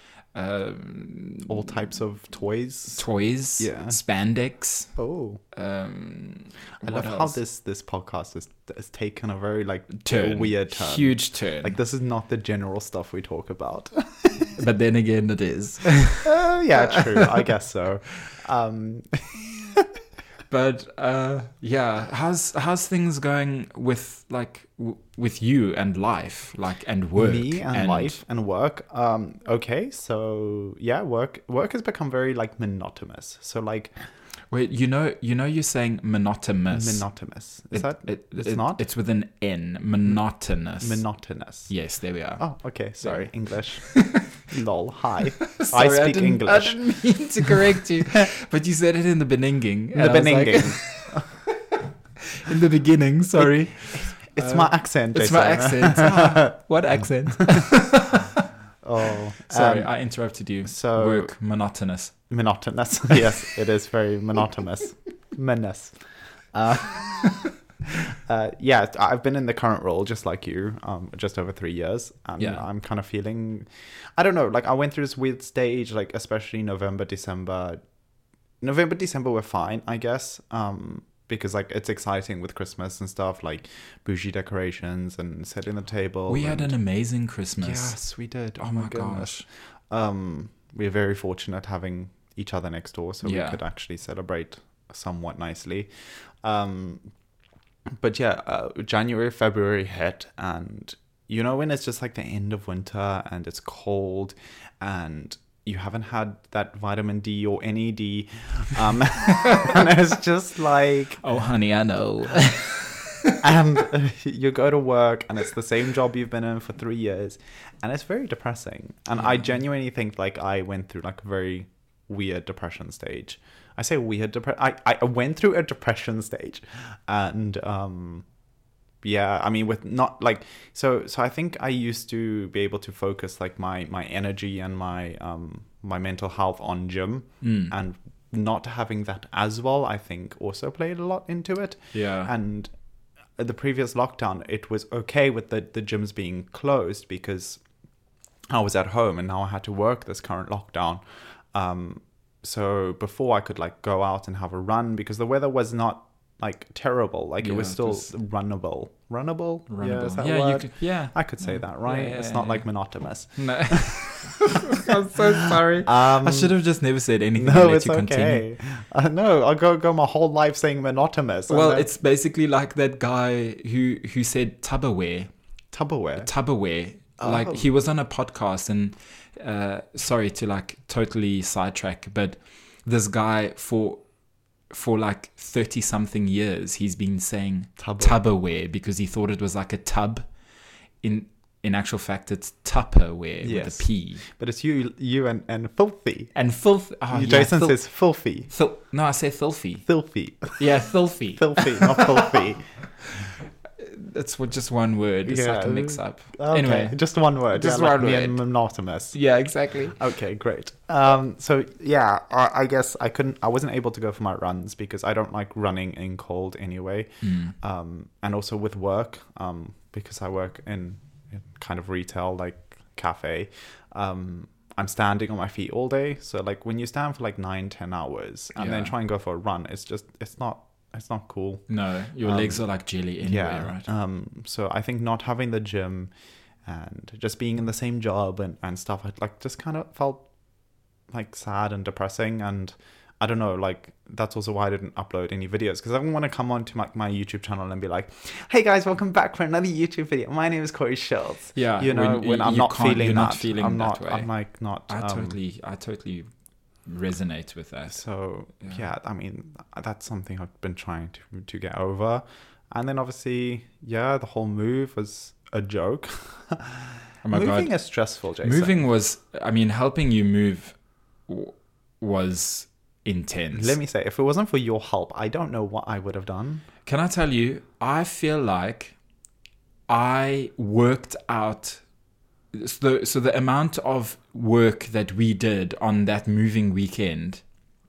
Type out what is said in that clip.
um, All types of toys. toys, Yeah. spandex. oh, Um, I what love how else? this this podcast has, has taken a very like turn weird turn. huge turn. Like this is not the general stuff we talk about. but then again, it is. Uh, yeah, true. I guess so. Um, but uh yeah how's how's things going with like w- with you and life like and work me and, life and work um okay so yeah work work has become very like monotonous so like wait you know you know you're saying monotonous monotonous is It- that it- it's it- not it's with an n monotonous monotonous yes there we are oh okay sorry Sorry. english lol hi Sorry, i speak didn't- i english didn't mean to correct you but you said it in the beninging the and I was like- beninging in the beginning sorry it's my accent Uh, it's my Jason. accent Ah, what accent Um, oh sorry um, i interrupted you so- work monotonous monotonous. yes, it is very monotonous. Menace. Uh, uh, yeah, I've been in the current role just like you, um, just over three years, and Yeah. I'm kind of feeling, I don't know, like I went through this weird stage, like especially November, December. November, December were fine, I guess, um, because like it's exciting with Christmas and stuff, like bougie decorations and setting the table. we had and- an amazing christmas Yes, we did. Oh my goodness. gosh. Um, we're very fortunate having each other next door, so Yeah. we could actually celebrate somewhat nicely. Um, but yeah, uh, January, February hit, and you know when it's just like the end of winter and it's cold, and you haven't had that vitamin D or any D. Um, and it's just like, Oh, honey, I know. and uh, you go to work and it's the same job you've been in for three years. And it's very depressing. And I genuinely think like I went through like a very weird depression stage. I say weird depression. I, I went through a depression stage and, um, yeah i mean with not like so so i think i used to be able to focus like my my energy and my um my mental health on gym and not having that as well i think also played a lot into it Yeah. and at the previous lockdown it was okay with the the gyms being closed because I was at home and now I had to work this current lockdown. Um, so before I could like go out and have a run because the weather was not like terrible, like Yeah, it was it still was- runnable, runnable, Yeah, is Runnable. that Yeah, you word? could- yeah. I could say that, right? Yeah, it's yeah, not yeah. like monotonous. Um, No. I'm so sorry. I should have just never said anything. and No, let it's you continue. okay. Uh, no, I'll go go my whole life saying monotonous. and uh, Well, then it's basically like that guy who who said Tupperware. Tupperware. Tupperware. Like Oh. he was on a podcast and uh, sorry to like totally sidetrack, but this guy for for like thirty something years he's been saying Tupperware. Tupperware because he thought it was like a tub. In in actual fact, it's Tupperware Yes. with a P. but it's you, you and and filthy. And filth. Oh, You- yeah, Jason filth- says filthy, Thil- no, I say filthy. filthy, Yeah, filthy. filthy, not filthy. That's what just one word. It's like a Yeah. mix up. Okay, Anyway. just one word. Just yeah, like one me and word. monotonous. Yeah, exactly. Okay, great. Um, so yeah, I, I guess I couldn't. I wasn't able to go for my runs because I don't like running in cold anyway. Hmm. Um, and also with work, um, because I work in, in kind of retail like cafe. Um, I'm standing on my feet all day. So like when you stand for like nine, ten hours, and then Yeah. try and go for a run, it's just it's not it's not cool. No, your legs are like jelly anyway, right? Um, so I think not having the gym and just being in the same job and, and stuff, I like just kind of felt like sad and depressing. And I don't know, like that's also why I didn't upload any videos because I didn't want to come onto my, my YouTube channel and be like, hey guys, welcome back for another YouTube video. My name is Corey Schultz. Yeah, You know, when, when I'm you not can't- feeling you're that. not feeling I'm that not, way. I'm like not. I um, totally, I totally resonate with that. so yeah. I mean that's something I've been trying to to get over, and then obviously yeah, the whole move was a joke. Oh my Moving god, is stressful, Jason. moving was. I mean, helping you move w- was intense. Let me say, if it wasn't for your help, I don't know what I would have done. Can I tell you? I feel like I worked out. So the, so the amount of work that we did on that moving weekend,